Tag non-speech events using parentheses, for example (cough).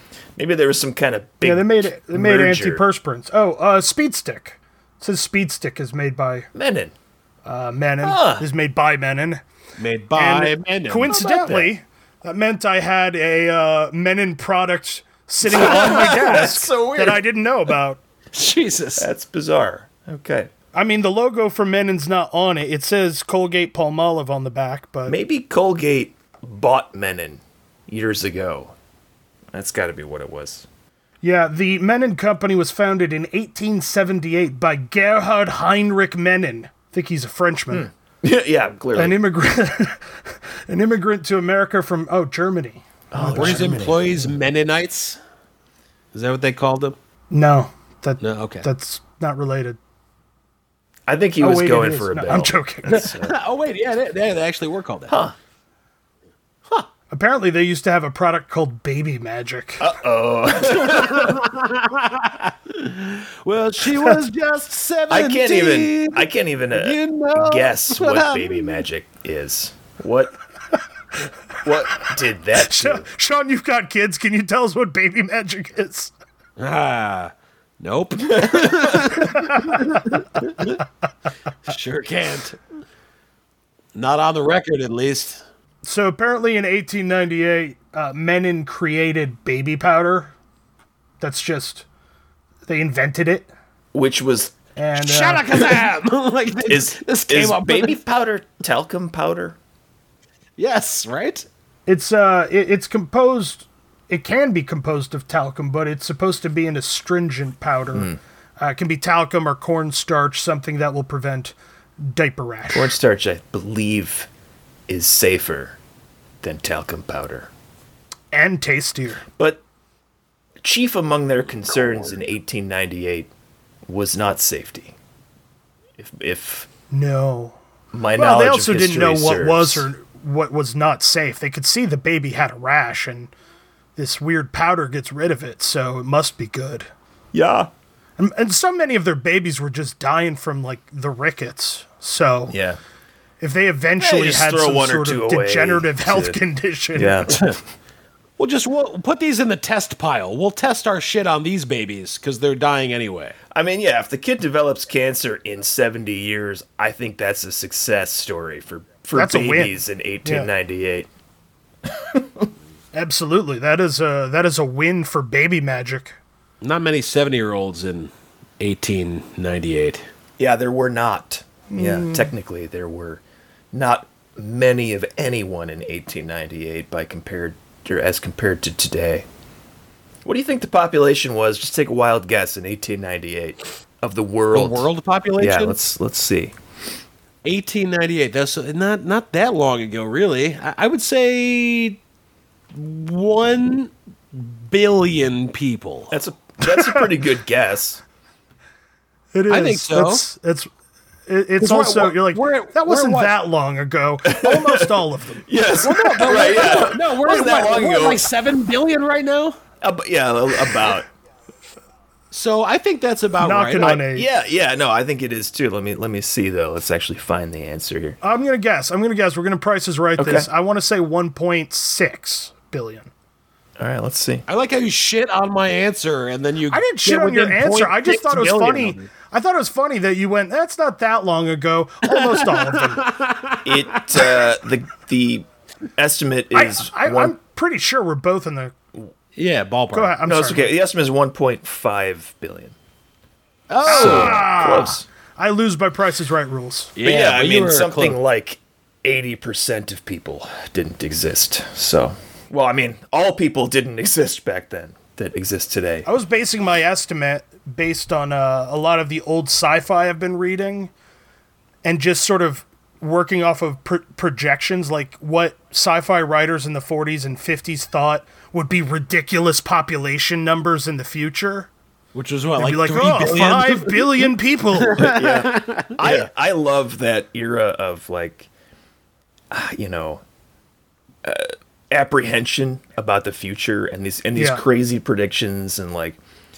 Maybe there was some kind of big. yeah, they made it. They made merger. antiperspirants. Oh, uh, Speed Stick. It says Speed Stick is made by Menon. uh, Menon. Huh. Is made by Menon. Made And by Menon. coincidentally, that? meant I had a uh, Menon product (laughs) sitting on my desk so weird. that I didn't know about. (laughs) Jesus. That's bizarre. Okay. I mean, the logo for Menon's not on it. It says Colgate Palmolive on the back, but Maybe Colgate bought Menon years ago. That's got to be what it was. yeah, the Menon Company was founded in 1878 by Gerhard Heinrich Menon. I think he's a Hmm. Frenchman, (laughs) yeah, clearly. an immigrant, (laughs) an immigrant to America from oh Germany. Were his Oh, employees Mennonites? Is that what they called them? No, that No, okay. that's not related. I think he Oh, was wait, it going is. for a No, bell. I'm joking. (laughs) oh wait, yeah, they, they actually were called that. Apparently, they used to have a product called Baby Magic. Uh, Well, (laughs) she was just seven. (laughs) I can't even. I can't even uh, You know guess what what I baby magic is. What? what did (laughs) that? Sean, (laughs) Do? Sean, you've got kids. Can you tell us what baby magic is? Ah, (laughs) nope. sure can't. Not on the record, at least. So apparently, in 1898, uh, Menon created baby powder. That's just they invented it. Which was And uh, Shut up, Kazam! (laughs) like this, is this came is up. baby powder talcum powder? (laughs) yes, right. It's uh, it, it's composed. It can be composed of talcum, but it's supposed to be an astringent powder. Uh, it can be talcum or cornstarch, something that will prevent diaper rash. Cornstarch, I believe, is safer than talcum powder. and tastier. But chief among their concerns in 1898 was not safety. If, if No. my Well, knowledge they also of didn't history know what serves- was or what was not safe. They could see the baby had a rash, and this weird powder gets rid of it, so it must be good. yeah And, and so many of their babies were just dying from like the rickets. So yeah if they eventually just had throw some one or sort two of away degenerative health (laughs) to- condition, yeah. We'll just we'll put these in the test pile. We'll test our shit on these babies because they're dying anyway. (laughs) I mean, yeah, if the kid develops cancer in 70 years, I think that's a success story for, for That's a win. babies in 1898. absolutely, that is a that is a win for baby magic. Not many seven-year-olds in 1898. Yeah, there were not. Yeah, technically, there were not many of anyone in 1898 by compared or as compared to today. What do you think the population was? Just take a wild guess in 1898 of the The world. world population. Yeah, let's let's see. 1898. That's not not that long ago, really. I, I would say one billion people. That's a that's a pretty (laughs) good guess. It is. I think so. That's, that's it, it's 'Cause we're- also we're- you're like we're- we're that wasn't what? that long ago. Almost all (laughs) of them. Yes. right, yeah. No, we're Wasn't at that what, long we're at ago. like seven billion right now. (laughs) Ab- yeah, a- about. So I think that's about Knocking right. on a Yeah, yeah, no, I think it is too. Let me let me see though. Let's actually find the answer here. I'm gonna guess. I'm gonna guess. We're gonna price is right Okay. this. I want to say 1.6 billion. All right, let's see. I like how you shit on my answer and then you. I didn't shit get on your within answer. I just 0.6 thought it was billion funny. of it. I thought it was funny that you went. That's not that long ago. Almost all of them. It uh, the the estimate I, is I, one. I'm pretty sure we're both in the. Yeah, ballpark. Go ahead. I'm no, it's sorry. okay. The estimate is one point five billion. Ah! Oh, Close. I lose by Price is Right rules. But yeah, I but you mean were something close. like eighty percent of people didn't exist. So, well, I mean, all people didn't (laughs) exist back then that exist today. I was basing my estimate based on uh, a lot of the old sci-fi I've been reading, and just sort of working off of pr- projections, like what sci-fi writers in the '40s and '50s thought would be ridiculous population numbers in the future. which was what Be like, like, three oh, billion? five billion people. I I love that era of like, ah, you know, uh, apprehension about the future and these and these Yeah. crazy predictions and like,